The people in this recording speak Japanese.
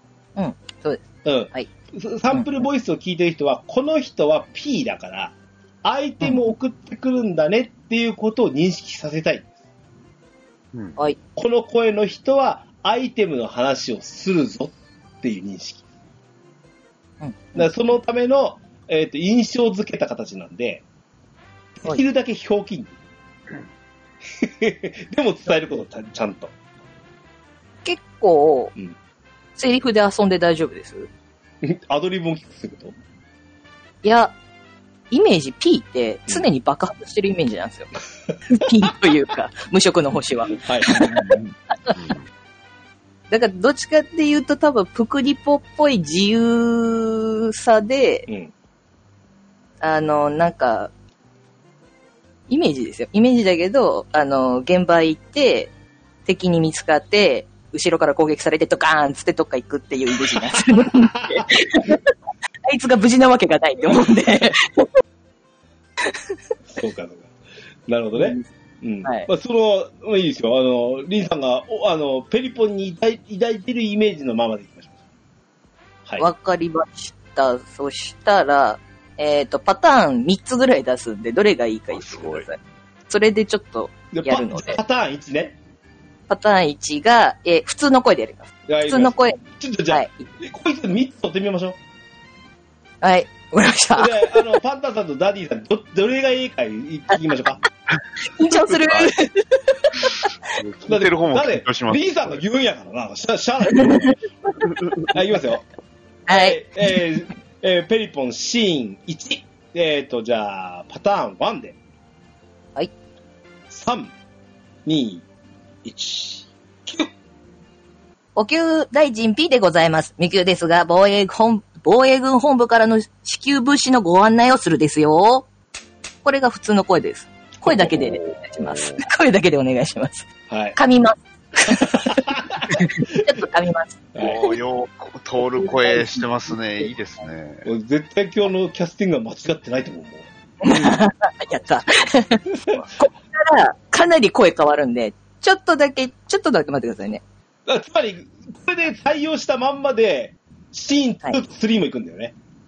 うん。そうです。うん。はいササンプルボイスを聞いてる人は、この人は P だから、アイテムを送ってくるんだねっていうことを認識させたい。うんはい。この声の人はアイテムの話をするぞっていう認識。うん。だからそのための、えー、と印象付けた形なんで、はできいるだけ表記に。 でも伝えることちゃんちゃん と。結構、うんセリフで遊んで大丈夫です。アドリブも聞くってこといや、イメージ P って常に爆発してるイメージ なんですよ。P というか、無色の星は。 はい。だからどっちかっていうと多分プクリポっぽい自由さで、うん。あの、なんか、イメージですよ。イメージだけど、あの、現場行って、敵に見つかって、後ろから攻撃されてドカーンつってどっか行くっていうイメージなんですよ。 あいつが無事なわけがないって思うんで。そうか、そうか。なるほどね。うん。はいまあ、その、まあいいですよ。あの、リンさんが、おあの、ペリポンに抱い抱いてるイメージのままでいきましょう。はい。わかりました。そしたら、えっ、と、パターン3つぐらい出すんで、どれがいいか言ってください。それでちょっと、でやるのでパパターン1ね。パターン1が、えー普通の声でやります。普普通の。声。ちょっとじゃあ、はい。こいつ3つ取ってみましょう。はい。わかりました。で、あの、パンタさんとダディさん、ど、どれがいいか聞きましょう か。緊張する。聞いてる方も緊張します。リーさんが言うんやからな。しゃ、しゃあ ない。はい、いきますよ。はい。。えーえーペリポンシーン1。えっ、と、じゃあ、パターン1で。はい。 3、2、1。お給大臣 P でございます。未給ですが、防衛本、防衛軍本部からの支給物資のご案内をするですよ。これが普通の声です。声だけでお願いします。声だけでお願いします。はい。噛みます。ちょっと噛みます。はいおーよう、通る声してますね。いいですね。俺絶対今日のキャスティングは間違ってないと思う。もう やった。ここからかなり声変わるんで、ちょっとだけ、ちょっとだけ待ってくださいね。だからつまり、これで採用したまんまで、シーン2と3も行くんだよね。